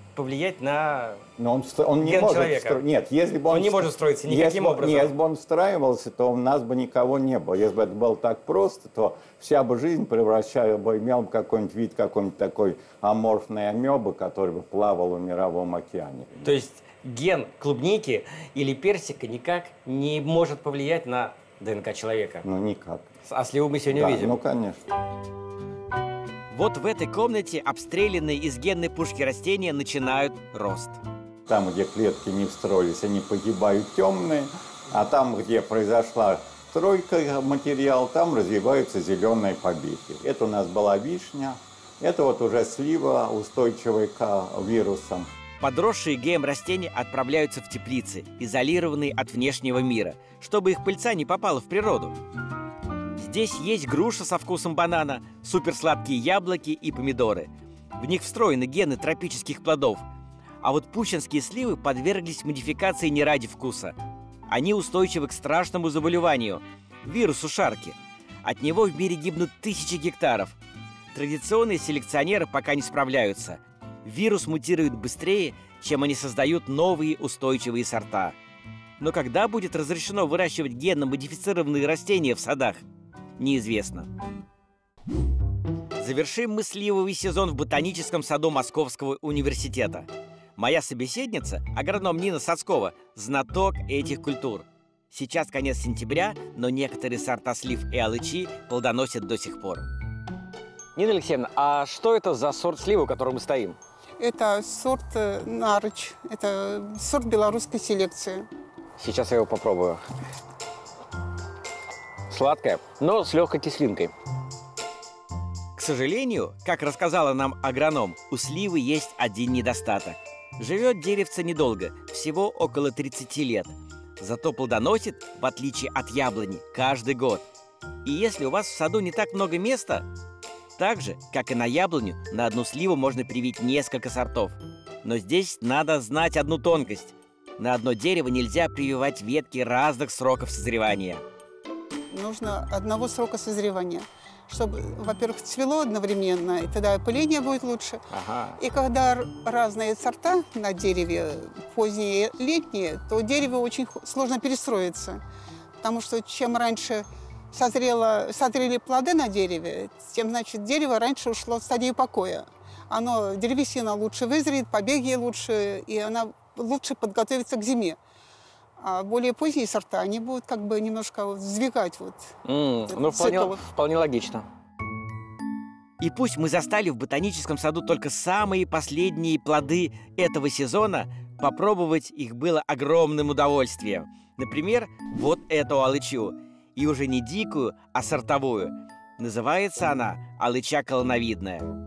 повлиять на... Но он, он не Ген может человека. встро- Нет, если бы он... Он не может встроиться никаким если образом. Нет, если бы он встраивался, то у нас бы никого не было. Если бы это было так просто, то вся бы жизнь превращала бы, имел бы какой-нибудь вид какой-нибудь такой аморфной амебы, который бы плавал в мировом океане. То есть ген клубники или персика никак не может повлиять на ДНК человека. Ну, никак. А сливу мы сегодня Да, видим. ну, конечно. Вот в этой комнате обстрелянные из генной пушки растения начинают рост. Там, где клетки не встроились, они погибают темные, а там, где произошла тройка материал, там развиваются зеленые побеги. Это у нас была вишня, это вот уже слива, устойчивая к вирусам. Подросшие ГМ растения отправляются в теплицы, изолированные от внешнего мира, чтобы их пыльца не попала в природу. Здесь есть груша со вкусом банана, суперсладкие яблоки и помидоры. В них встроены гены тропических плодов. А вот пущинские сливы подверглись модификации не ради вкуса. Они устойчивы к страшному заболеванию – вирусу шарки. От него в мире гибнут тысячи гектаров. Традиционные селекционеры пока не справляются. Вирус мутирует быстрее, чем они создают новые устойчивые сорта. Но когда будет разрешено выращивать генно-модифицированные растения в садах, неизвестно. Завершим мы сливовый сезон в ботаническом саду Московского университета. Моя собеседница, агроном Нина Соцкова, знаток этих культур. Сейчас конец сентября, но некоторые сорта слив и алычи плодоносят до сих пор. Нина Алексеевна, а что это за сорт сливы, у которого мы стоим? Это сорт э, нарыч, это сорт белорусской селекции. Сейчас я его попробую. Сладкое, но с легкой кислинкой. К сожалению, как рассказала нам агроном, у сливы есть один недостаток. Живет деревце недолго, всего около 30 лет. Зато плодоносит, в отличие от яблони, каждый год. И если у вас в саду не так много места, так же, как и на яблоню, на одну сливу можно привить несколько сортов. Но здесь надо знать одну тонкость. На одно дерево нельзя прививать ветки разных сроков созревания. Нужно одного срока созревания, чтобы, во-первых, цвело одновременно, и тогда опыление будет лучше. Ага. И когда разные сорта на дереве, поздние и летние, то дереву очень сложно перестроиться. Потому что чем раньше созрело, созрели плоды на дереве, тем, значит, дерево раньше ушло в стадию покоя. Оно, деревесина лучше вызреет, побеги лучше, и она лучше подготовится к зиме. А более поздние сорта, они будут как бы немножко вот сдвигать вот. Это ну, вполне, вполне логично. И пусть мы застали в ботаническом саду только самые последние плоды этого сезона, попробовать их было огромным удовольствием. Например, вот эту алычу. И уже не дикую, а сортовую. Называется она алыча колоновидная.